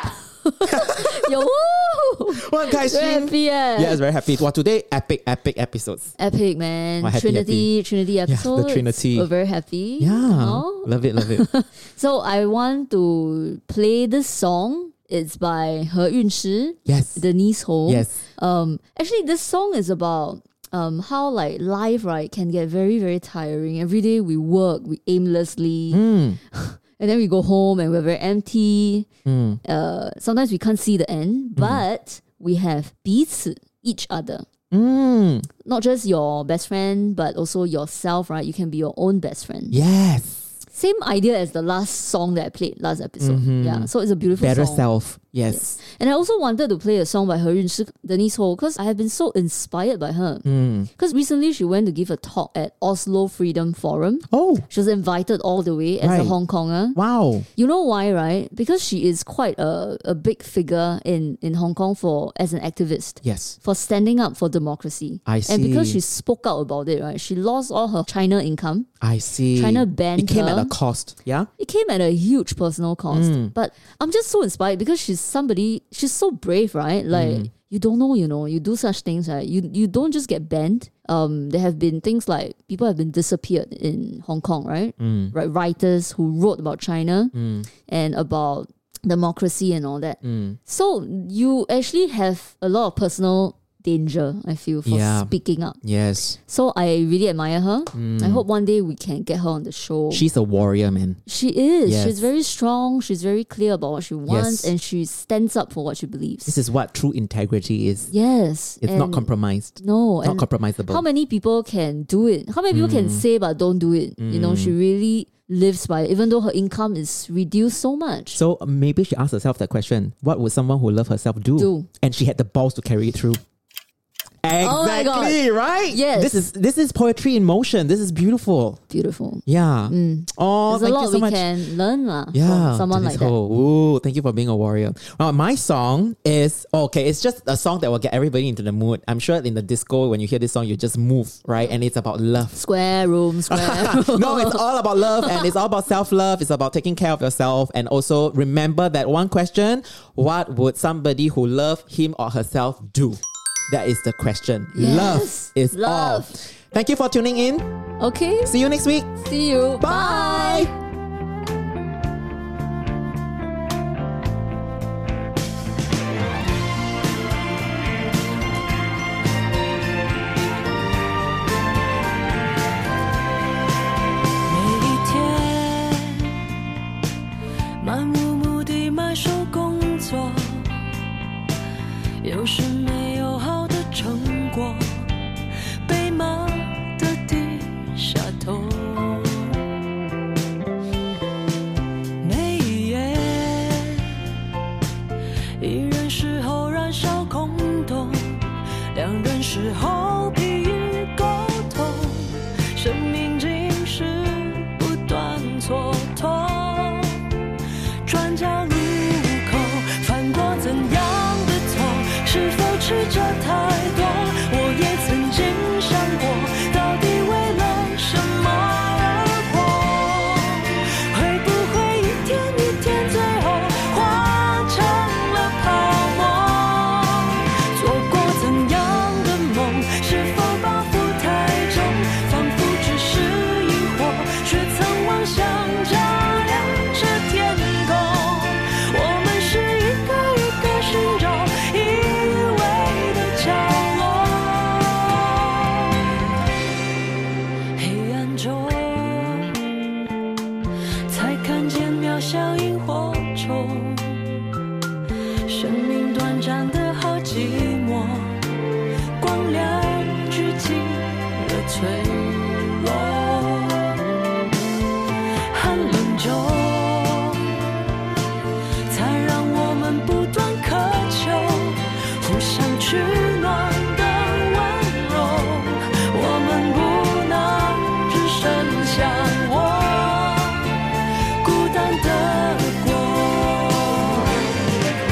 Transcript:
Yo, woo! 我很开心。 Very happy, eh? Yes, very happy. Well, today epic, epic episodes. Epic, man. We're happy, Trinity, Trinity the episode. Trinity. We're very happy. Yeah, No? love it, love it. So I want to play this song. It's by He Yun Shi, yes, Denise Ho. yes, Um, actually, this song is about um how like life right can get very very tiring. Every day we work, we aimlessly, and then we go home and we're very empty. Uh, sometimes we can't see the end, but we have 彼此 each other. Mm. Not just your best friend, but also yourself, right? You can be your own best friend. yes. Same idea as the last song that I played last episode. Yeah, so it's a beautiful Better song. self. Yes. And I also wanted to play a song by her Yunshi Denise Ho because I have been so inspired by her. Hmm. Because recently she went to give a talk at Oslo Freedom Forum. Oh, She was invited all the way as a Right. Hong Konger. wow. You know why, right? Because she is quite a, a big figure in, in Hong Kong for as an activist. Yes. For standing up for democracy. I And because see. she spoke out about it, right? She lost all her China income. I see. China banned It came her. at a cost. Yeah. It came at a huge personal cost. But I'm just so inspired because she's somebody, she's so brave, right? Like, you don't know, you know, you do such things, right? You, you don't just get banned. Um, there have been things like people have been disappeared in Hong Kong, right? Right, writers who wrote about China and about democracy and all that. So you actually have a lot of personal danger. I feel for Yeah. speaking up. Yes. So I really admire her. I hope one day we can get her on the show. She's a warrior, man. She is. Yes. She's very strong. She's very clear about what she wants Yes. and she stands up for what she believes. This is what true integrity is. Yes. It's not and compromised. No. Not Mm. and compromisable. how many people can do it? How many people can say but don't do it? You know, Mm. she really lives by it, even though her income is reduced so much. so uh, maybe she asked herself that question: What would someone who loved herself do? Do. Oh And she had the balls to carry it through. my God. Exactly right. Yes. This is this is poetry in motion. This is beautiful. Beautiful. Yeah. Oh, Mm. There's a thank lot you so we much. can learn lah, Yeah, from someone like Denise that. Ho. Ooh, thank you for being a warrior. Uh, my song is okay. It's just a song that will get everybody into the mood. I'm sure in the disco when you hear this song, you just move right, and it's about love. Square room, square room. no, it's all about love and it's all about self love. It's about taking care of yourself and also remember that one question what would somebody who loved him or herself do? That is the question. Yes, Love is love. all. Thank you for tuning in. Okay. See you next week. See you. Bye. 每一天，漫无目的埋首工作，有时没有好的成果，被骂得低下头。每一夜，一人时候燃烧空洞，两人时候疲于沟通，生命竟是不断蹉跎。转角路口犯过怎样的错？是否吃着太多？我也曾经想过，到底为了什么而活？会不会一天一天，最后化成了泡沫？做过怎样的梦？是否包袱太重？仿佛只是萤火，却曾妄想照亮这天空。我们是一个一个寻找依偎的角落，黑暗中才看见渺小萤火虫。生命短暂的好寂寞，光亮聚集了脆弱。寒冷中，才让我们不断渴求互相取暖的温柔。我们不能只剩下我孤单的过。